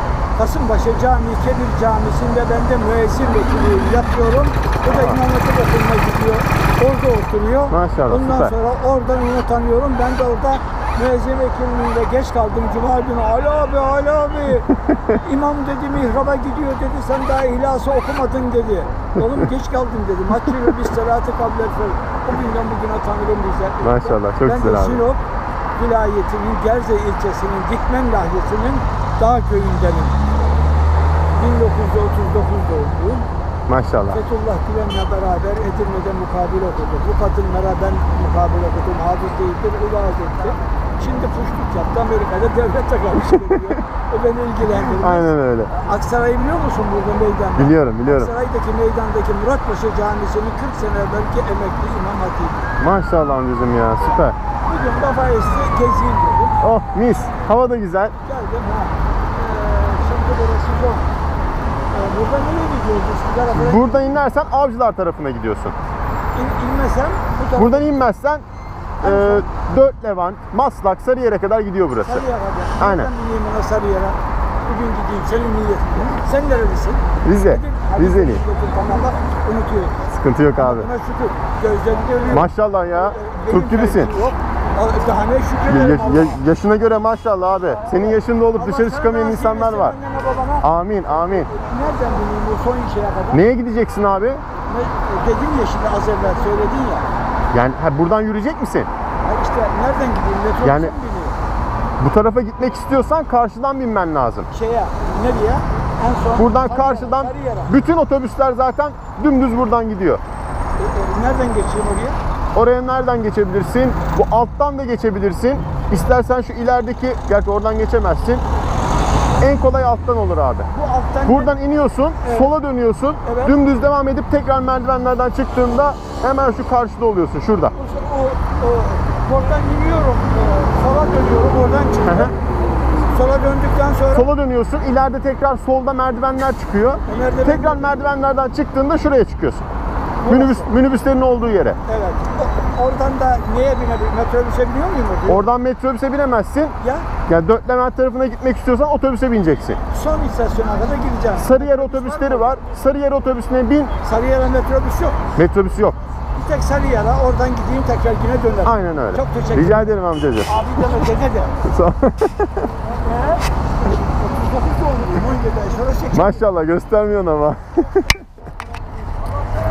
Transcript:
Kasımpaşa Camii Kebir Camisi'nde ben de müezzin vekilliği yapıyorum. O da İmam Hatip okuluna gidiyor. Orada oturuyor. Maşallah, Ondan süper. sonra oradan onu tanıyorum. Ben de orada müezzin vekilliğinde geç kaldım. Cuma günü Ali abi Ali abi. İmam dedi mihraba gidiyor dedi. Sen daha ihlası okumadın dedi. Oğlum geç kaldın dedim. Haccı biz selatı kabul etmez. O günden bugüne tanırım bize. Maşallah, çok ben güzel abi. Sinop vilayetinin Gerze ilçesinin Dikmen Lahyası'nın Dağ köyündenim. 1939 doğumluyum. Maşallah. Fethullah Gülen'le beraber Edirne'de mukabil okudum. Bu kadınlara ben mukabil okudum. Hafız değildir, ulaş etti. Şimdi puştuk yaptı. Amerika'da devlete karıştırıyor. o beni ilgilendirmiyor. Aynen öyle. Aksaray'ı biliyor musun burada meydanda? Biliyorum, biliyorum. Aksaray'daki meydandaki Muratpaşa Camisi'nin 40 sene evvelki emekli İmam Hatibi. Maşallah amcacığım ya süper. Bugün kafa esti gezeyim dedim. Oh mis. Hava da güzel. Geldim ha. Ee, şimdi burası zor. Ee, burada nereye gidiyoruz? Bu tarafa Buradan inersen avcılar tarafına gidiyorsun. in, inmesem bu tarafa Buradan inmezsen e, 4 Levant, Maslak, Sarıyer'e kadar gidiyor burası. Sarıyer'e kadar. Aynen. Ben bineyim ona Sarıyer'e. Bugün gideyim senin niyetinde. Sen nerelisin? Rize. Dedim, hadi Rizeliyim. dedim, Tamam bak unutuyorum. Sıkıntı yok abi. Buna şükür. Gözlerini görüyorum. Maşallah ya. Benim Türk gibisin. Yok. Daha ne şükrederim ya- ya- yaşına göre maşallah abi. Senin yaşında olup dışarı çıkamayan insanlar var. Amin, amin. Nereden bileyim bu son şeye kadar? Neye gideceksin abi? Ne, dedim ya şimdi az evvel söyledin ya. Yani ha, buradan yürüyecek misin? Ha işte nereden gideyim? Metrobüse Yani-? Bu tarafa gitmek istiyorsan karşıdan binmen lazım. Şeye, nereye? En son Buradan Sarıyer'e, karşıdan Sarıyer'e. bütün otobüsler zaten dümdüz buradan gidiyor. E, e, nereden geçeyim oraya? Oraya nereden geçebilirsin? Bu alttan da geçebilirsin. İstersen şu ilerideki, gerçi oradan geçemezsin. En kolay alttan olur abi. Bu alttan Buradan iniyorsun, Evet. sola dönüyorsun. Evet. Dümdüz devam edip tekrar merdivenlerden çıktığında hemen şu karşıda oluyorsun, şurada. o, o, o, oradan iniyorum. e, sola dönüyorum. Oradan hı. sola döndükten sonra Sola dönüyorsun, ileride tekrar solda merdivenler çıkıyor. E, merdiven- Tekrar merdivenlerden çıktığında şuraya çıkıyorsun. Minibüs, minibüslerin olduğu yere. evet. Oradan da neye binebilirim? Metrobüse biniyor muyum oraya? Oradan metrobüse binemezsin. ya Yani Dört Levent tarafına gitmek istiyorsan otobüse bineceksin. son istasyona kadar gideceğim. Sarıyer otobüsleri var. Sarıyer otobüsüne bin, Sarıyer'e metrobüs yok. metrobüs yok. Bir tek Sarıyer'e oradan gideyim tekrar yine dönerim. Aynen öyle. Çok teşekkür ederim. Rica ederim amcacığım. Abi deme dede de. Sağ ol. He? 39 doğumluyum 17 ay sonra 80. Maşallah göstermiyorsun ama.